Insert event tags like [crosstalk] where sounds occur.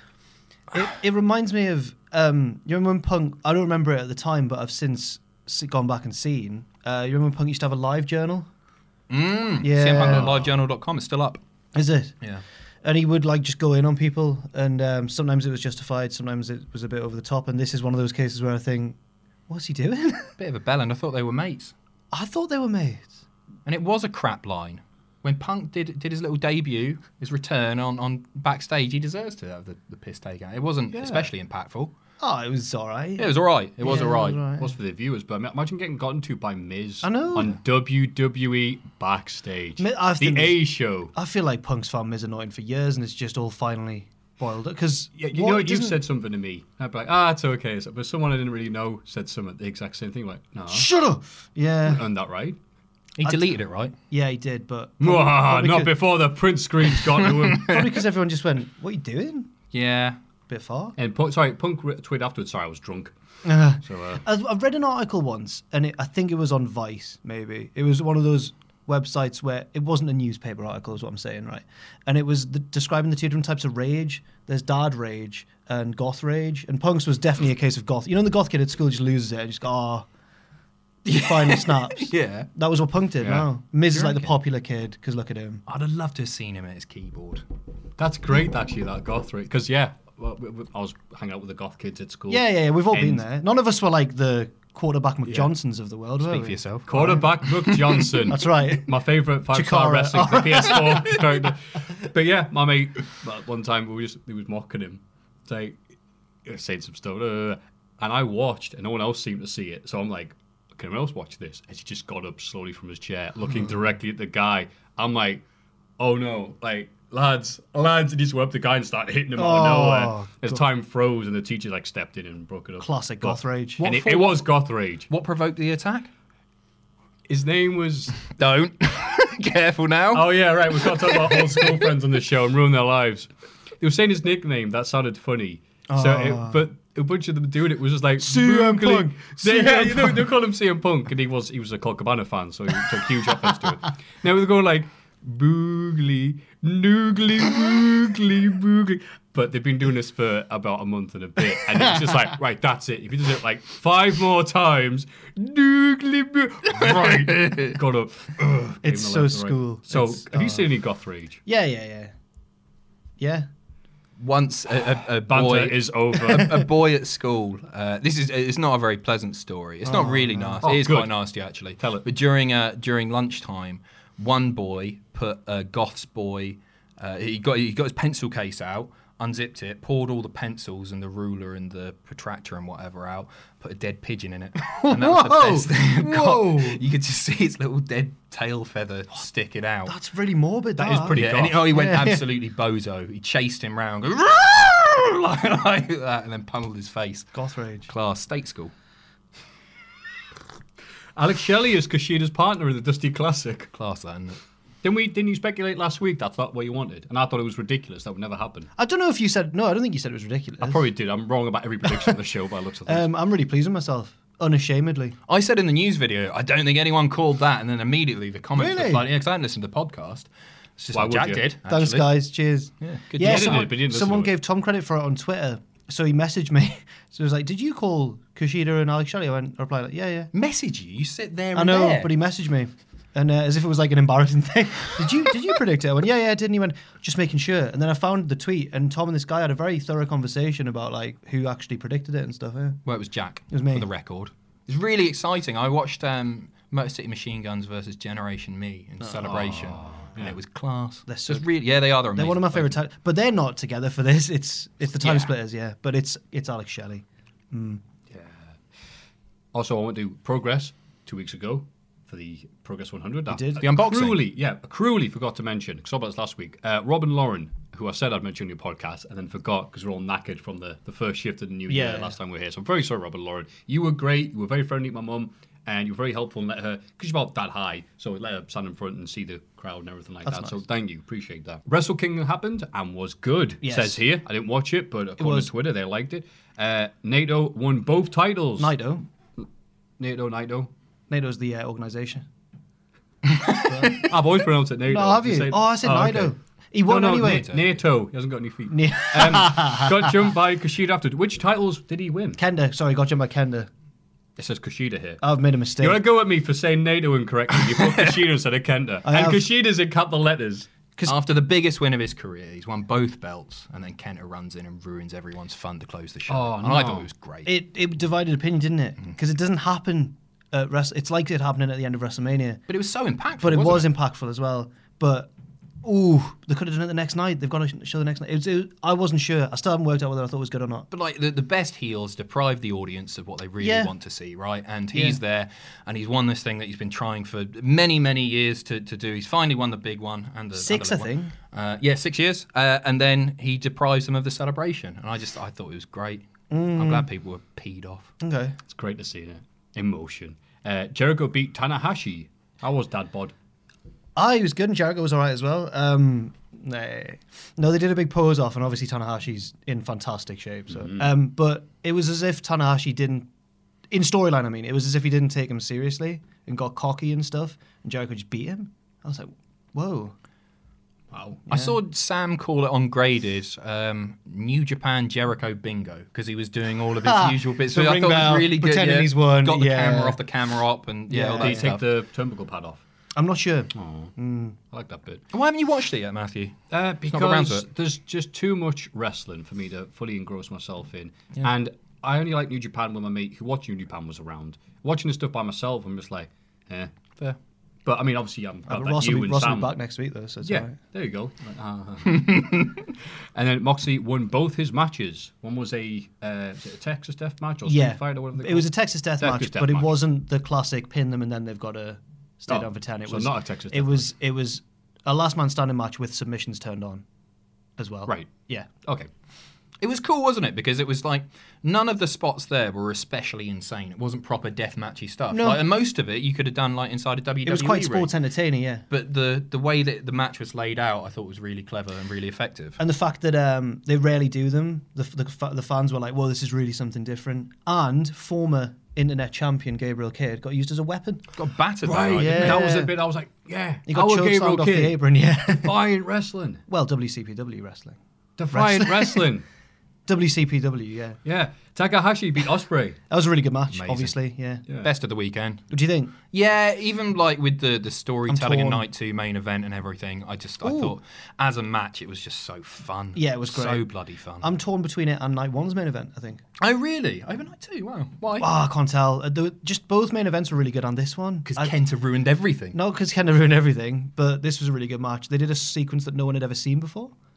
It, it reminds me of um, you remember when Punk. I don't remember it at the time, but I've since s- gone back and seen. Uh, you remember when Punk used to have a live journal? Mm, yeah. CM Punk on livejournal.com is still up. Is it? Yeah. And he would like just go in on people, and um, sometimes it was justified, sometimes it was a bit over the top. And this is one of those cases where I think, what's he doing? [laughs] Bit of a bell, and I thought they were mates. I thought they were mates. And it was a crap line. When Punk did did his little debut, his return on, on backstage, he deserves to have the, the piss taken. It wasn't especially impactful. Oh, it was all right. It was all right. It was Yeah, all right. Was for the viewers, but imagine getting gotten to by Miz I know. on WWE backstage, Mi- I the think A this- show. I feel like Punk's fan Miz annoying for years, and it's just all finally boiled up. Because Yeah, you know, you said something to me. I'd be like, ah, it's okay. So- But someone I didn't really know said something the exact same thing. Like, no, Shut up. Yeah, [laughs] earned that right. He deleted it, right? yeah, he did, but Mwah, not could- before the print screens got to him. probably because everyone just went, "What are you doing?" [laughs] Yeah. Bit far. And Punk, sorry, Punk re- tweeted afterwards. Sorry, I was drunk. Uh-huh. so uh, I've I've read an article once, and it, I think it was on Vice. Maybe it was one of those websites where it wasn't a newspaper article, is what I'm saying, right? And it was the, describing the two different types of rage. There's dad rage and goth rage, and punks was definitely a case of goth. You know, the goth kid at school just loses it and just go, "Ah." [laughs] Finally snaps. Yeah. That was what Punk did. Yeah. Oh, No, Miz is like the popular kid because look at him. I'd have loved to have seen him at his keyboard. that's great, actually, that goth rate. Because yeah, well, we- we- I was hanging out with the goth kids at school. Yeah, yeah, yeah, we've all been And- there. None of us were like the quarterback McJohnsons of the world. were Speak we? for yourself. Quarterback Brooke Johnson. [laughs] That's [laughs] right. My favourite five star Chikara. wrestling [laughs] the PS4 character. But yeah, my mate at one time we were just he was mocking him. Like he was saying some stuff. uh, and I watched and no one else seemed to see it. So I'm like, can anyone else watch this? And he just got up slowly from his chair, looking Hmm. directly at the guy. I'm like, oh no, like Lads, lads, and he just went up to the guy and started hitting him out of Oh, nowhere. As time froze and the teacher like stepped in and broke it up. Classic But- goth rage. And it, it was goth rage. What provoked the attack? His name was Don't. [laughs] Careful now. Oh yeah, right. We've got to talk about old [laughs] school friends on the show and ruin their lives. They were saying his nickname. That sounded funny. So, it, but a bunch of them doing it was just like CM Boogly- Ah. Punk, They, CM yeah, you know, they call him CM Punk, and he was he was a Colt Cabana fan, so he took huge offense to it. Now they're going like boogly, noogly, boogly, boogly. But they've been doing this for about a month and a bit, and it's just like, right, that's it. If you does it like five more times, noogly, boogly, [laughs] right, got up. Ugh, gave It's him a so left and right. school. So, It's- have you seen any goth rage? Yeah, yeah, yeah, yeah. Once a, a, a Banter boy is [laughs] over. a boy at school. Uh, this is it's not a very pleasant story. It's not really nasty. Oh, it is good. quite nasty actually. Tell it. But during uh, during lunchtime, one boy put a goth's boy. Uh, he got he got his pencil case out, unzipped it, poured all the pencils and the ruler and the protractor and whatever out, put a dead pigeon in it, and that was the Whoa! best thing. [laughs] I've got. Whoa! You could just see its little dead tail feather sticking out. That's really morbid. That, is pretty Yeah, and he, goth. oh, he went absolutely bozo. He chased him round, going, "Roar!" like, [laughs] like that, and then pummeled his face. [laughs] goth rage. Class, state school. Alex Shelley is Kushida's partner in the Dusty Classic. Class, that, isn't it? Didn't we? Didn't you speculate last week that's not what you wanted? And I thought it was ridiculous. That would never happen. I don't know if you said no. I don't think you said it was ridiculous. I probably did. I'm wrong about every prediction of the show by the looks of things. Um, I'm really pleased with myself, unashamedly. I said in the news video, I don't think anyone called that, and then immediately the comments Really? were flooding. Yeah, because I hadn't listened to the podcast. It's just Why what would Jack you? did. Thanks, actually. guys. Cheers. Yeah, good Yeah, job. he someone, did, but he didn't listen someone to it. gave Tom credit for it on Twitter. So he messaged me. [laughs] So he was like, "Did you call Kushida and Alex Shelley?" I went, I replied like, "Yeah, yeah." Message you. You sit there. I and know, there. but he messaged me. and uh, as if it was like an embarrassing [laughs] thing. did you did you predict it? I went, yeah, yeah, I did. And he went, just making sure. And then I found the tweet, and Tom and this guy had a very thorough conversation about like who actually predicted it and stuff. Yeah. Well, it was Jack. was me. For the record. It's really exciting. I watched um, Motor City Machine Guns versus Generation Me Ah. in Celebration, and it was class. They're It's so- really, yeah, they are. They're They're one of my amazing. favorite, ti- but they're not together for this. It's it's the time Yeah. splitters, yeah. But it's it's Alex Shelley. Also, I went to Progress two weeks ago for the Progress 100. You did? I The unboxing. Cruelly, yeah, I cruelly forgot to mention, because I about this last week, uh, Robin Lauren, who I said I'd mention on your podcast and then forgot because we're all knackered from the, the first shift of the new Yeah. year last time we were here. So I'm very sorry, Robin Lauren. You were great. You were very friendly to my mum. And you were very helpful and let her, because she's about that high, so let her stand in front and see the crowd and everything like that. So thank you, appreciate that. Wrestle Kingdom happened and was good, Yes. says here. I didn't watch it, but according was- to Twitter, they liked it. Uh, NATO won both titles. Nido, NATO, NATO. Nido's the uh, organization. I've always pronounced it NATO. No, have you? say- oh, I said Nido. okay. He won no, no, anyway. Na- NATO. He hasn't got any feet. [laughs] um, got jumped by Kushida after. Which titles did he win? Kenda, sorry, got you by Kenda. It says Kushida here. I've made a mistake. you want to go at me for saying NATO incorrectly? You put Kushida instead of [laughs] Kenta. and have- Kushida's in capital letters. After the biggest win of his career, he's won both belts, and then Kenta runs in and ruins everyone's fun to close the show. Oh, and I no. thought it was great. it it divided opinion, didn't it? Mm. Because it doesn't happen. At Wrest- it's like it happening at the end of WrestleMania, but it was so impactful. but it wasn't was impactful as well. But ooh, they could have done it the next night. They've got to show the next night. It was, it, I wasn't sure. I still haven't worked out whether I thought it was good or not. But like the, the best heels deprive the audience of what they really Yeah. want to see, right? And he's there, and he's won this thing that he's been trying for many, many years to, to do. He's finally won the big one and the and the Six, little I one. Uh, yeah, six years, uh, and then he deprives them of the celebration. And I just I thought it was great. Mm. I'm glad people were peed off. Okay, It's great to see it. Emotion. Uh, Jericho beat Tanahashi. How was Dad Bod? I was good and Jericho was all right as well. Um, nah. No, they did a big pose off, and obviously Tanahashi's in fantastic shape. So, Mm-hmm. um, but it was as if Tanahashi didn't. In storyline, I mean, it was as if he didn't take him seriously and got cocky and stuff, and Jericho just beat him. I was like, whoa. Wow. I saw Sam call it on graded um, New Japan Jericho bingo because he was doing all of [laughs] his usual bits. The which I ring thought bell, was really good. pretending yeah. he's won, Got the yeah. camera off the camera up and yeah, Yeah, all Did that he stuff. take the turnbuckle pad off? I'm not sure. Oh, I like that bit. Why haven't you watched it yet, Matthew? Uh, It's not got round to because it. there's just too much wrestling for me to fully engross myself in. And I only like New Japan when my mate who watched New Japan was around. Watching this stuff by myself, I'm just like, eh. Fair. But I mean, obviously, I'm Uh, glad but that Ross, you will be, and Ross will Sam. be back next week, though, so it's yeah, all right. there you go. Like, ah, ah. [laughs] and then Moxley won both his matches. One was a, uh, was it a Texas death match or Yeah, Street fight or whatever. they it was call a Texas death Texas match, death but it match. wasn't the classic pin them and then they've got to stay Oh, down for ten. It so was not a Texas It death was it was a last man standing match with submissions turned on, as well. Right. Yeah. Okay. It was cool, wasn't it? Because it was like none of the spots there were especially insane. It wasn't proper deathmatchy stuff. No. Like, and most of it you could have done like inside a WWE. It E was quite ring. sports entertaining, yeah. But the the way that the match was laid out, I thought was really clever and really effective. And the fact that um, they rarely do them, the, the, fa- the fans were like, "Well, this is really something different." And former internet champion Gabriel Kidd got used as a weapon. got battered by Right, yeah. That was a bit I was like, yeah. He got our chokeslammed Oh, Gabriel off the Kidd, apron, yeah. [laughs] Defiant wrestling. well, WCPW wrestling, Defiant wrestling. WCPW, yeah. Yeah. Takahashi beat Osprey. That was a really good match, Amazing. obviously, yeah. Best of the weekend. What do you think? Yeah, even like with the the storytelling and torn. night two main event and everything, I just I Ooh. thought as a match it was just so fun. Yeah, it was great. So bloody fun. I'm torn between it and night one's main event. I think. oh really? Over night two? Wow. Why? Ah, I can't tell. Uh, there were- Just both main events were really good on this one. Because I- Kenta ruined everything. not because Kenta ruined everything, but this was a really good match. They did a sequence that no one had ever seen before.